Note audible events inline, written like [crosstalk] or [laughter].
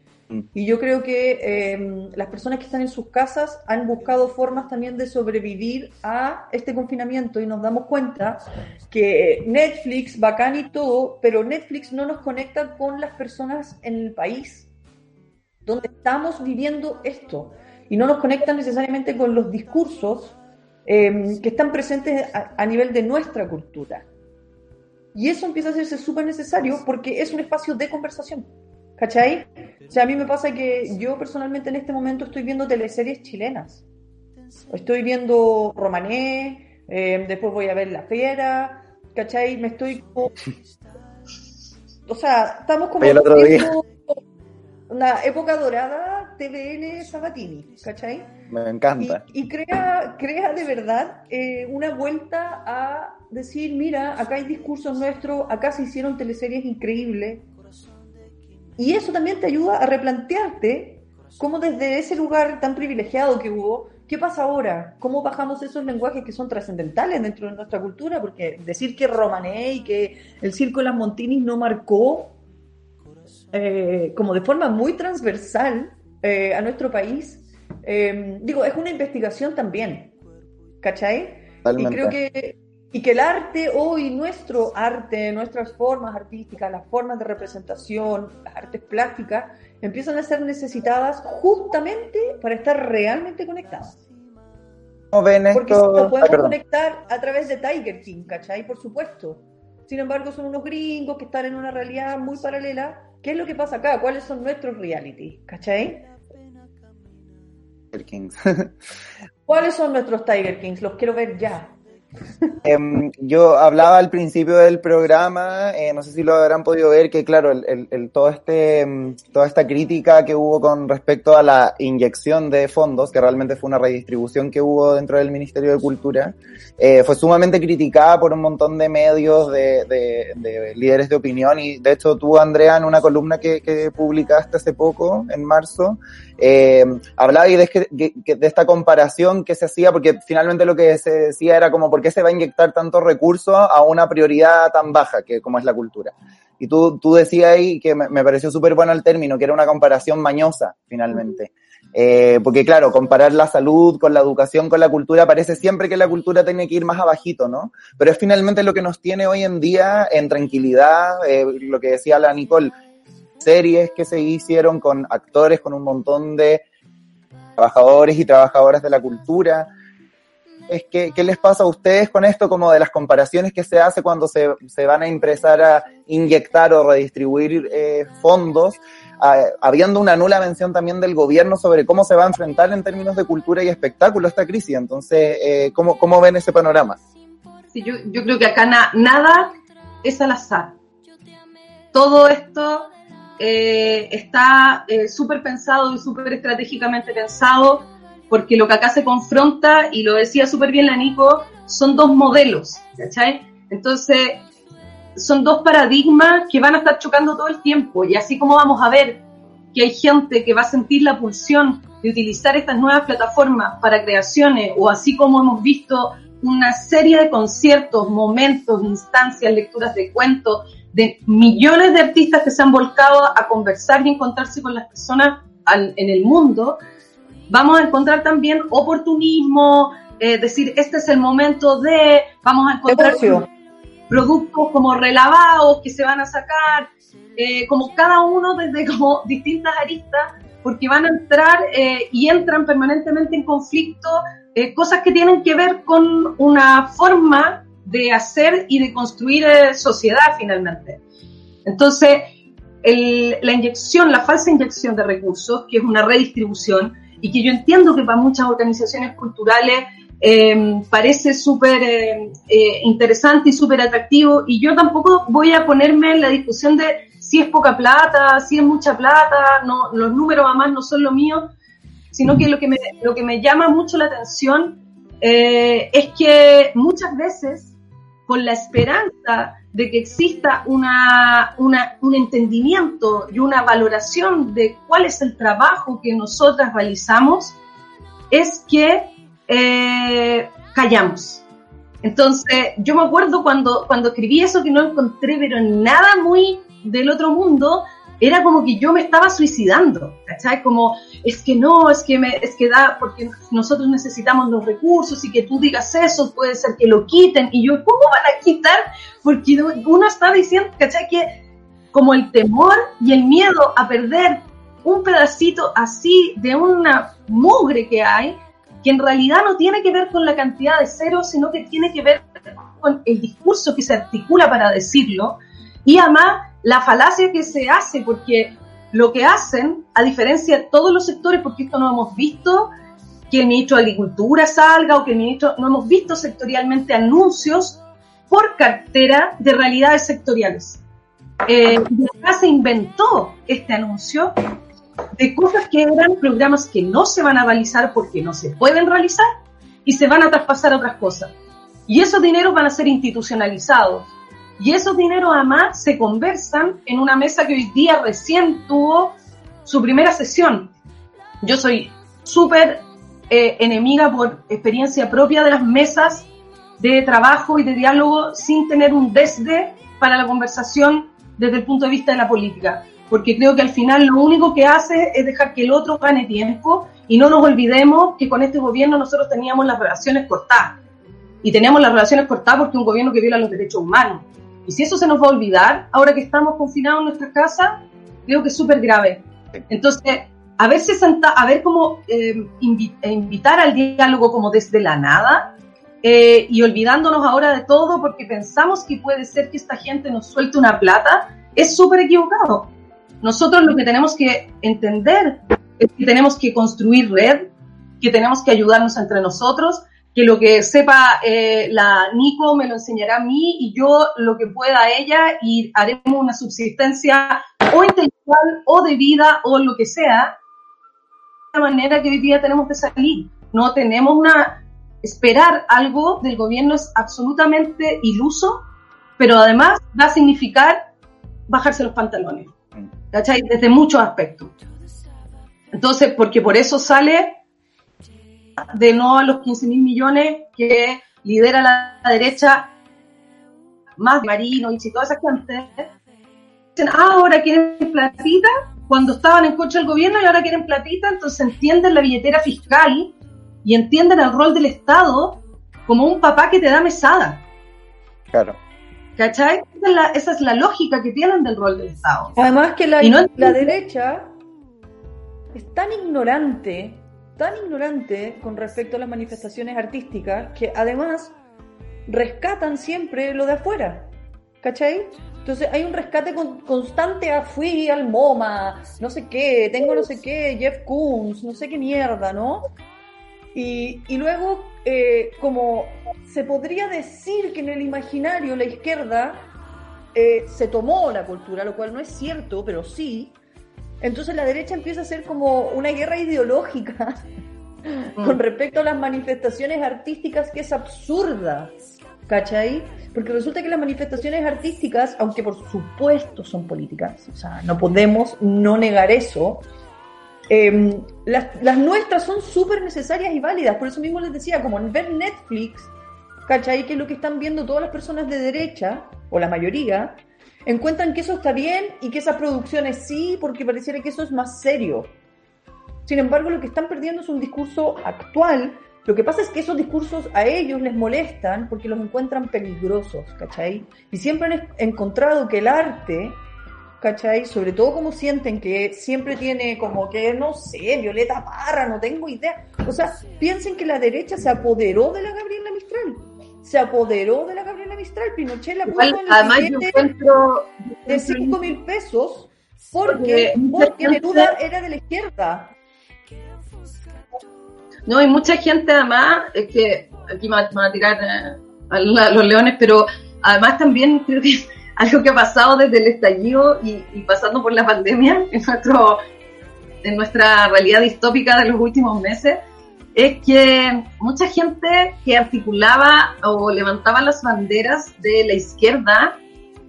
Mm. Y yo creo que em, las personas que están en sus casas han buscado formas también de sobrevivir a este confinamiento y nos damos cuenta que Netflix, bacán y todo, pero Netflix no nos conecta con las personas en el país donde estamos viviendo esto y no nos conecta necesariamente con los discursos em, que están presentes a nivel de nuestra cultura. Y eso empieza a hacerse súper necesario porque es un espacio de conversación. ¿Cachai? O sea, a mí me pasa que yo personalmente en este momento estoy viendo teleseries chilenas. Estoy viendo Romané, eh, después voy a ver La Fiera, ¿cachai? Me estoy... O sea, estamos como... El otro día. Una época dorada TVN Sabatini, ¿cachai? Me encanta. Y, crea, crea de verdad eh, una vuelta a decir, mira, acá hay discursos nuestros, acá se hicieron teleseries increíbles, y eso también te ayuda a replantearte cómo desde ese lugar tan privilegiado que hubo, ¿qué pasa ahora? ¿Cómo bajamos esos lenguajes que son trascendentales dentro de nuestra cultura? Porque decir que Romané y que el Circo de las Montinis no marcó eh, como de forma muy transversal eh, a nuestro país, eh, digo, es una investigación también, ¿cachai? Y creo que y que el arte hoy, nuestro arte, nuestras formas artísticas, las formas de representación, las artes plásticas, empiezan a ser necesitadas justamente para estar realmente conectadas. ¿Cómo ven esto? Porque se podemos conectar a través de Tiger King, ¿cachai? Por supuesto. Sin embargo, son unos gringos que están en una realidad muy paralela. ¿Qué es lo que pasa acá? ¿Cuáles son nuestros reality? ¿Cachai? Tiger Kings. [laughs] ¿Cuáles son nuestros Tiger Kings? Los quiero ver ya. Em, yo hablaba al principio del programa, eh, no sé si lo habrán podido ver, que claro, el, todo este, em, toda esta crítica que hubo con respecto a la inyección de fondos, que realmente fue una redistribución que hubo dentro del Ministerio de Cultura, eh, fue sumamente criticada por un montón de medios, de, de, de, líderes de opinión, y de hecho tú, Andrea, en una columna que publicaste hace poco, en marzo, eh, hablaba de, esta comparación que se hacía, porque finalmente lo que se decía era como, ¿por qué se va a inyectar tantos recursos a una prioridad tan baja que como es la cultura? Y tú, tú decías ahí que me, me pareció súper bueno el término, que era una comparación mañosa, finalmente. Eh, porque claro, comparar la salud con la educación, con la cultura, parece siempre que la cultura tiene que ir más abajito, ¿no? Pero es finalmente lo que nos tiene hoy en día en tranquilidad, eh, lo que decía la Nicole, series que se hicieron con actores, con un montón de trabajadores y trabajadoras de la cultura. Es que, ¿Qué les pasa a ustedes con esto, como de las comparaciones que se hace cuando se, se van a empezar a inyectar o redistribuir eh, fondos, habiendo una nula mención también del gobierno sobre cómo se va a enfrentar en términos de cultura y espectáculo esta crisis? Entonces, eh, ¿cómo, ¿cómo ven ese panorama? Sí, yo, yo creo que acá na, nada es al azar. Todo esto eh, está eh, súper pensado y súper estratégicamente pensado porque lo que acá se confronta, y lo decía súper bien la Nico, son dos modelos, ¿cachai? Entonces, son dos paradigmas que van a estar chocando todo el tiempo, y así como vamos a ver que hay gente que va a sentir la pulsión de utilizar estas nuevas plataformas para creaciones, o así como hemos visto una serie de conciertos, momentos, instancias, lecturas de cuentos, de millones de artistas que se han volcado a conversar y encontrarse con las personas en el mundo, vamos a encontrar también oportunismo, eh, decir, este es el momento de, vamos a encontrar productos como relavados que se van a sacar, eh, como cada uno desde como distintas aristas, porque van a entrar eh, y entran permanentemente en conflicto cosas que tienen que ver con una forma de hacer y de construir sociedad finalmente. Entonces, la inyección, la falsa inyección de recursos, que es una redistribución, y que yo entiendo que para muchas organizaciones culturales eh, parece súper eh, eh, interesante y súper atractivo, y yo tampoco voy a ponerme en la discusión de si es poca plata, si es mucha plata, no, los números además no son lo mío, sino que lo que me, lo que me llama mucho la atención es que muchas veces, con la esperanza de que exista una, un entendimiento y una valoración de cuál es el trabajo que nosotras realizamos, es que eh, callamos. Entonces, yo me acuerdo cuando, cuando escribí eso que no encontré, pero nada muy del otro mundo, era como que yo me estaba suicidando, ¿cachai? Como, es que no, es que, me, es que da, porque nosotros necesitamos los recursos y que tú digas eso, puede ser que lo quiten. Y yo, ¿cómo van a quitar? Porque uno está diciendo, ¿cachai? Que como el temor y el miedo a perder un pedacito así de una mugre que hay, que en realidad no tiene que ver con la cantidad de ceros, sino que tiene que ver con el discurso que se articula para decirlo, y además la falacia que se hace, porque lo que hacen, a diferencia de todos los sectores, porque esto no hemos visto que el ministro de Agricultura salga o que el ministro, no hemos visto sectorialmente anuncios por cartera de realidades sectoriales. Eh, acá se inventó este anuncio de cosas que eran programas que no se van a realizar porque no se pueden realizar y se van a traspasar a otras cosas. Y esos dineros van a ser institucionalizados y esos dineros además se conversan en una mesa que hoy día recién tuvo su primera sesión. Yo soy súper eh, enemiga por experiencia propia de las mesas de trabajo y de diálogo sin tener un desde para la conversación desde el punto de vista de la política. Porque creo que al final lo único que hace es dejar que el otro gane tiempo y no nos olvidemos que con este gobierno nosotros teníamos las relaciones cortadas. Y teníamos las relaciones cortadas porque un gobierno que viola los derechos humanos y si eso se nos va a olvidar, ahora que estamos confinados en nuestra casa, creo que es súper grave. Entonces, a ver, a cómo eh, eh, invitar al diálogo como desde la nada eh, y olvidándonos ahora de todo porque pensamos que puede ser que esta gente nos suelte una plata, es súper equivocado. Nosotros lo que tenemos que entender es que tenemos que construir red, que tenemos que ayudarnos entre nosotros, que lo que sepa eh, la Nico me lo enseñará a mí y yo lo que pueda a ella y haremos una subsistencia o intelectual o de vida o lo que sea, la manera que hoy día tenemos que salir. No tenemos una... Esperar algo del gobierno es absolutamente iluso, pero además va a significar bajarse los pantalones, ¿cachai? Desde muchos aspectos. Entonces, porque por eso sale de no a los 15 mil millones que lidera la, derecha, más de Marino y toda esa gente, dicen, ah, ahora quieren platita, cuando estaban en coche del gobierno y ahora quieren platita, entonces entienden la billetera fiscal y entienden el rol del Estado como un papá que te da mesada. Claro. ¿Cachai? Esa es la, lógica que tienen del rol del Estado. Además que la, la derecha es tan ignorante tan ignorante con respecto a las manifestaciones artísticas que además rescatan siempre lo de afuera. ¿Cachai? Entonces hay un rescate constante a fui al MoMA, no sé qué, tengo no sé qué, Jeff Koons, no sé qué mierda, ¿no? Y, y luego, eh, como se podría decir que en el imaginario la izquierda eh, se tomó la cultura, lo cual no es cierto, pero sí, entonces la derecha empieza a ser como una guerra ideológica mm. con respecto a las manifestaciones artísticas, que es absurda, ¿cachai? Porque resulta que las manifestaciones artísticas, aunque por supuesto son políticas, o sea, no podemos no negar eso, em, las, las, nuestras son súper necesarias y válidas. Por eso mismo les decía, como en ver Netflix, ¿cachai? Que es lo que están viendo todas las personas de derecha, o la mayoría, encuentran que eso está bien y que esas producciones sí, porque pareciera que eso es más serio. Sin embargo, lo que están perdiendo es un discurso actual. Lo que pasa es que esos discursos a ellos les molestan porque los encuentran peligrosos, ¿cachai? Y siempre han encontrado que el arte, ¿cachai? Sobre todo como sienten que siempre tiene como que, no sé, Violeta Parra, no tengo idea. O sea, piensen que la derecha se apoderó de la Gabriela Mistral se apoderó de la Gabriela Mistral. Pinochet la puso en encuentro, de 5 mil pesos porque, porque Neruda era de la izquierda. No, hay mucha gente además, es que aquí me van a tirar eh, a los leones, pero además también creo que [laughs] algo que ha pasado desde el estallido y, y pasando por la pandemia en, nuestro, en nuestra realidad distópica de los últimos meses, es que mucha gente que articulaba o levantaba las banderas de la izquierda